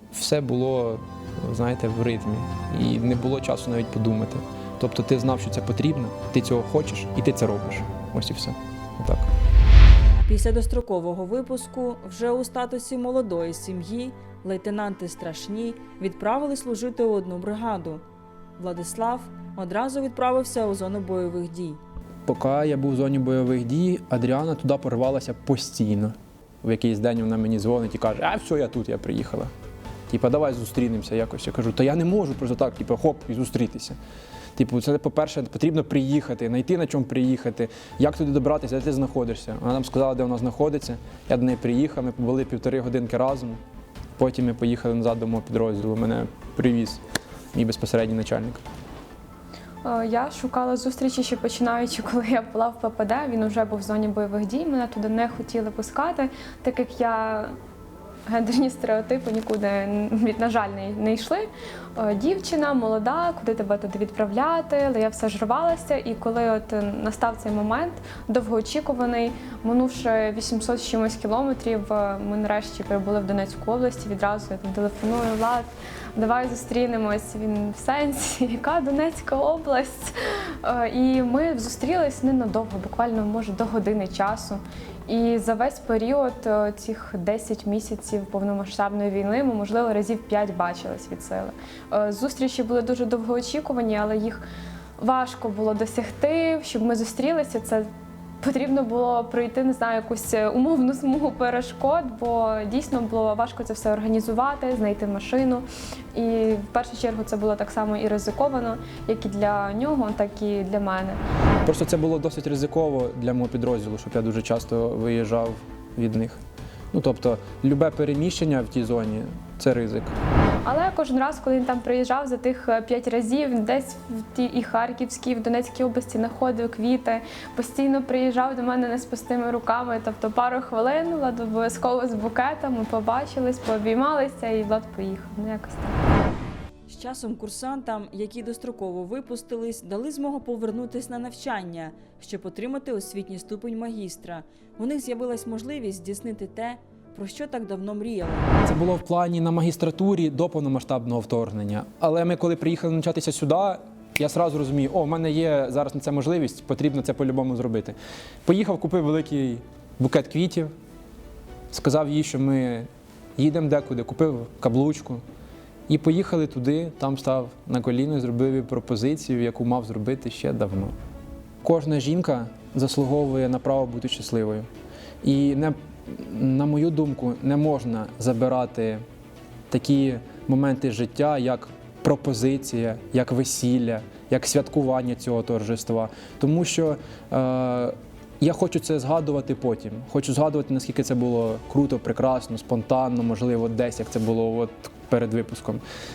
Все було, знаєте, в ритмі. І не було часу навіть подумати. Тобто ти знав, що це потрібно, ти цього хочеш, і ти це робиш. Ось і все. Отак. Після дострокового випуску, вже у статусі молодої сім'ї, лейтенанти страшні відправили служити у одну бригаду. Владислав одразу відправився у зону бойових дій. Поки я був в зоні бойових дій, Адріана туди порвалася постійно. В якийсь день вона мені дзвонить і каже: А все, я тут, я приїхала. Типа, давай зустрінемося якось. Я кажу, та я не можу просто так, типу, хоп, і зустрітися. Типу, це, по-перше, потрібно приїхати, знайти на чому приїхати, як туди добратися, де ти знаходишся. Вона нам сказала, де вона знаходиться. Я до неї приїхав, ми побули півтори годинки разом. Потім ми поїхали назад до мого підрозділу. Мене привіз мій безпосередній начальник. Е, Я шукала зустрічі ще починаючи, коли я була в ППД. Він вже був в зоні бойових дій. Мене туди не хотіли пускати, так як я гендерні стереотипи нікуди на жаль не, йшли. Е, Дівчина молода, куди тебе туди відправляти, але я все ж рвалася. І коли от е, настав цей момент, довгоочікуваний, минувши 800 чимось кілометрів, е, ми нарешті прибули в Донецьку область. Відразу я там телефоную Влад. Давай зустрінемось. Він в сенсі, яка Донецька область. І ми зустрілись ненадовго, буквально може до години часу. І за весь період е, цих 10 місяців повномасштабної війни ми, можливо, разів 5 бачились від сили. Е, Зустрічі були дуже довгоочікувані, але їх важко було досягти, щоб ми зустрілися. Це потрібно було пройти, не знаю, якусь е, умовну смугу перешкод, бо дійсно було важко це все організувати, знайти машину. І в першу чергу це було так само і ризиковано, як і для нього, так і для мене. Просто це було досить ризиково для мого підрозділу, щоб я дуже часто виїжджав від них. Ну тобто, любе переміщення в тій зоні це ризик. Але кожен раз, коли він там приїжджав за тих е, п'ять разів, десь в тій і Харківській, і в Донецькій області знаходив квіти, постійно приїжджав до мене не з руками. Тобто пару хвилин Влад обов'язково з букетом, ми побачились, пообіймалися, і Влад поїхав. Ну якось так. Часом курсантам, які достроково випустились, дали змогу повернутись на навчання, щоб отримати освітній ступень магістра. У них з'явилась можливість здійснити те, про що так давно мріяли. Це було в плані на магістратурі до повномасштабного вторгнення. Але ми, коли приїхали навчатися сюди, я одразу розумію, о, в мене є зараз на це можливість, потрібно це по-любому зробити. Поїхав, купив великий букет квітів, сказав їй, що ми їдемо декуди, купив каблучку. І поїхали туди, там став на коліно і зробив пропозицію, яку мав зробити ще давно. Кожна жінка заслуговує на право бути щасливою. І не, на мою думку, не можна забирати такі моменти життя, як пропозиція, як весілля, як святкування цього торжества. Тому що е, я хочу це згадувати потім. Хочу згадувати, наскільки це було круто, прекрасно, спонтанно, можливо, десь як це було от перед випуском.